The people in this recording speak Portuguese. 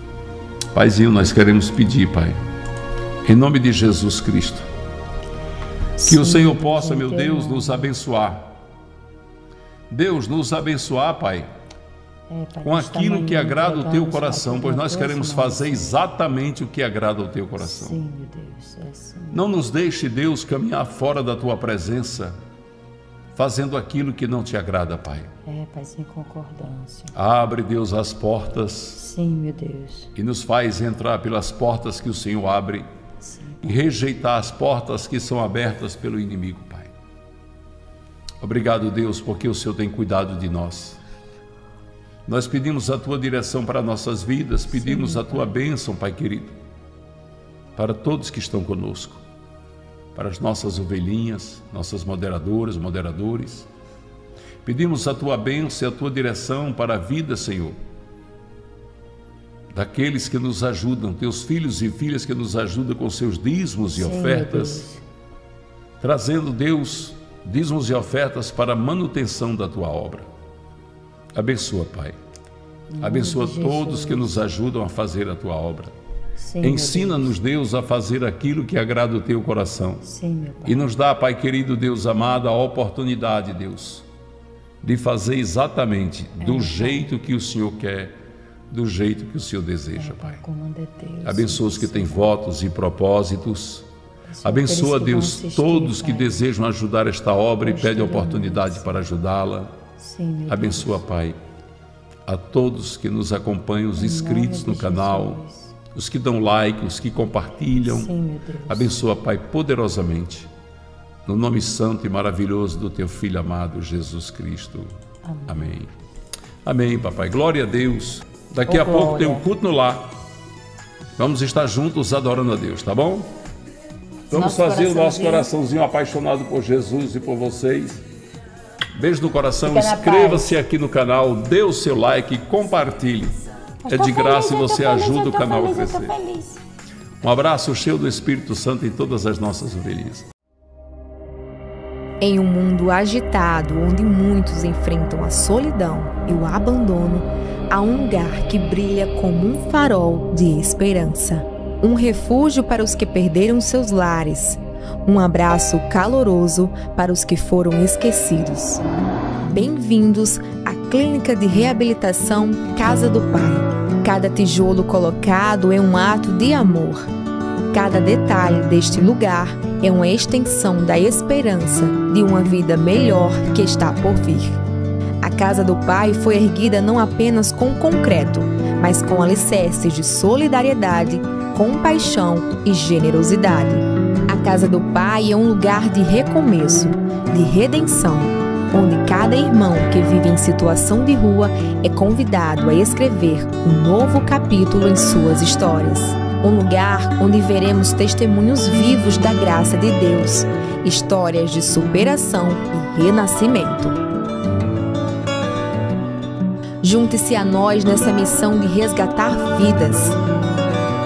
Paizinho, nós queremos pedir, Pai, em nome de Jesus Cristo, que o Senhor possa, meu Deus, nos abençoar. Deus, nos abençoar, Pai, É, com aquilo que agrada o teu coração, pois nós queremos fazer exatamente o que agrada ao teu coração. Sim, meu Deus, é assim. Não nos deixe, Deus, caminhar fora da tua presença, fazendo aquilo que não te agrada, Pai. É, Pai, sem concordância. Abre, Deus, as portas Sim, meu Deus. e nos faz entrar pelas portas que o Senhor abre Sim, e rejeitar as portas que são abertas pelo inimigo, Pai. Obrigado, Deus, porque o Senhor tem cuidado de nós. Nós pedimos a tua direção para nossas vidas, pedimos a tua bênção, Pai querido, para todos que estão conosco, para as nossas ovelhinhas, nossas moderadoras, moderadores. Pedimos a tua bênção e a tua direção para a vida, Senhor, daqueles que nos ajudam, teus filhos e filhas que nos ajudam com seus dízimos e Sim, ofertas, trazendo, Deus, dízimos e ofertas para a manutenção da tua obra. Abençoa, Pai. Abençoa todos que nos ajudam a fazer a tua obra. Ensina-nos, Deus, a fazer aquilo que agrada o teu coração. Sim. E nos dá, Pai querido, Deus amado, a oportunidade, Deus, de fazer exatamente É, do jeito que o Senhor quer, do jeito que o Senhor deseja, Pai. Comando é teu. Abençoa os que têm votos e propósitos. Abençoa Deus, todos que Pai. desejam ajudar esta obra e Deus pede te oportunidade para ajudá-la. Abençoa, Pai, a todos que nos acompanham, os inscritos no canal, os que dão like, os que compartilham. Abençoa, Pai, poderosamente, no nome santo e maravilhoso do teu Filho amado, Jesus Cristo. Amém. Amém, papai. Glória a Deus. Daqui Oh, a pouco tem um glória. culto no lar. Vamos estar juntos adorando a Deus, tá bom? Vamos Nosso fazer o nosso coraçãozinho. apaixonado por Jesus e por vocês. Beijo no coração, inscreva-se aqui no canal, dê o seu like e compartilhe. É de graça e você ajuda o canal a crescer. Um abraço cheio do Espírito Santo em todas as nossas ovelhinhas. Em um mundo agitado, onde muitos enfrentam a solidão e o abandono, há um lugar que brilha como um farol de esperança. Um refúgio para os que perderam seus lares. Um abraço caloroso para os que foram esquecidos. Bem-vindos à Clínica de Reabilitação Casa do Pai. Cada tijolo colocado é um ato de amor. Cada detalhe deste lugar é uma extensão da esperança de uma vida melhor que está por vir. A Casa do Pai foi erguida não apenas com concreto, mas com alicerces de solidariedade, compaixão e generosidade. A Casa do Pai é um lugar de recomeço, de redenção, onde cada irmão que vive em situação de rua é convidado a escrever um novo capítulo em suas histórias. Um lugar onde veremos testemunhos vivos da graça de Deus, histórias de superação e renascimento. Junte-se a nós nessa missão de resgatar vidas.